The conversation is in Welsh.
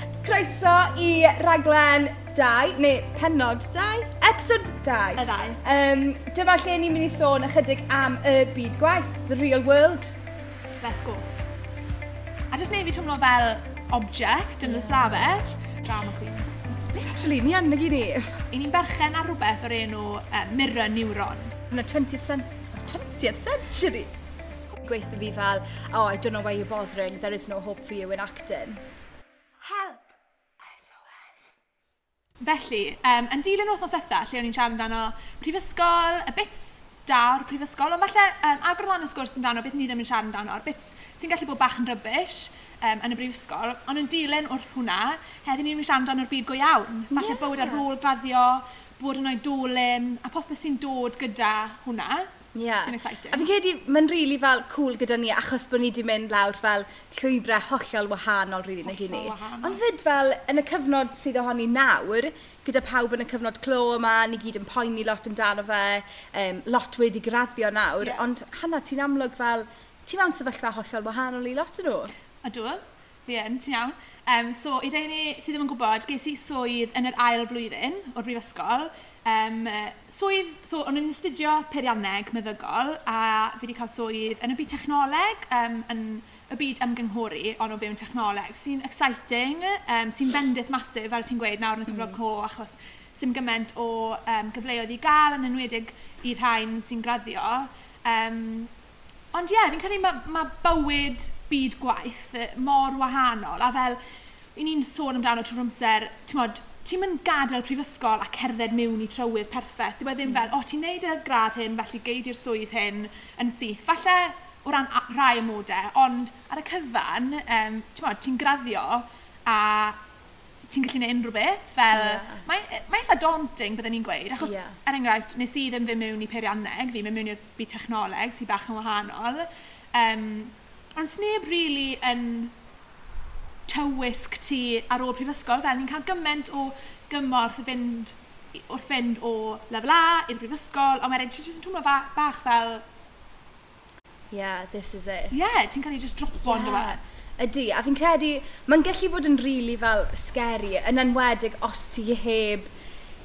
Croeso i raglen 2, neu penod 2, episod 2. Y ddau. Um, dyma lle ni'n mynd i sôn ychydig am y byd gwaith, the real world. Let's go. A jyst neud fi twmlo fel object yn y stafell. Drama Queens. Literally, ni yn y gyd ni. I ni'n berchen ar rhywbeth o'r enw uh, mirror neurons. Yn y 20th, cent 20th century gweithio fi fel, oh, I don't know why you're bothering, there is no hope for you in acting. Help! SOS. Felly, um, yn dilyn othnos eitha, lle o'n i'n siarad amdano prifysgol, y bits da o'r prifysgol, ond falle um, agor lan y sgwrs amdano beth ni ddim yn siarad amdano, o'r bits sy'n gallu bod bach yn rybys um, yn y brifysgol, ond yn dilyn wrth hwnna, heddi ni'n mynd siarad amdano'r byd go iawn. Falle yeah. bywyd ar ôl graddio, bod yn oedolyn, a popeth sy'n dod gyda hwnna. Yeah. Sy'n exciting. A fi'n credu, mae'n rili really fel cool gyda ni, achos bod ni wedi mynd lawr fel llwybrau hollol wahanol, rili, really, hollol ni. hynny. Ond fyd fel, yn y cyfnod sydd ohoni nawr, gyda pawb yn y cyfnod clo yma, ni gyd yn poeni lot amdano fe, um, lot wedi graddio nawr, yeah. ond hana, ti'n amlwg fel, ti mewn sefyllfa hollol wahanol i lot yn nhw? Ydw, fi yn, ti'n iawn. Um, so, i reini sydd ddim yn gwybod, ges i swydd yn yr ail flwyddyn o'r brifysgol, Um, swydd, so, o'n i'n astudio peirianneg meddygol a fi wedi cael swydd yn y byd technoleg, um, yn y byd ymgynghori, ond o fewn technoleg, sy'n exciting, um, sy'n bendith masif, fel ti'n gweud, nawr yn y cyfrol mm. co, achos sy'n gymaint o um, gyfleoedd i gael, yn enwedig i'r rhain sy'n graddio. Um, ond ie, yeah, fi'n credu mae ma bywyd byd gwaith e, mor wahanol, a fel, i ni'n sôn amdano trwy'r amser, ti'n modd, ti'n mynd gadael prifysgol a cerdded mewn i trywydd perffaith. Dwi e ddim fel, o, ti'n neud y gradd hyn, felly geid i'r swydd hyn yn syth. Falle o ran rhai ymodau, ond ar y cyfan, um, ti'n modd, ti'n graddio a ti'n gallu gwneud unrhyw beth, fel, yeah. mae, mae eitha daunting byddwn ni'n gweud, achos, yeah. er enghraifft, nes i ddim fy mewn i peirianneg, fi, mewn i'r byd technoleg, sy'n bach yn wahanol, um, ond sneb rili really yn tywysg ti ar ôl prifysgol, fel ni'n cael gymaint o gymorth i fynd wrth fynd o lefel A i'r brifysgol, ond mae'n jyst yn tŵmlo bach fel... Yeah, this is it. Yeah, ti'n cael ei just dropo yn yeah. Ydy, a fi'n credu, mae'n gallu fod yn rili really fel scary, yn enwedig os ti heb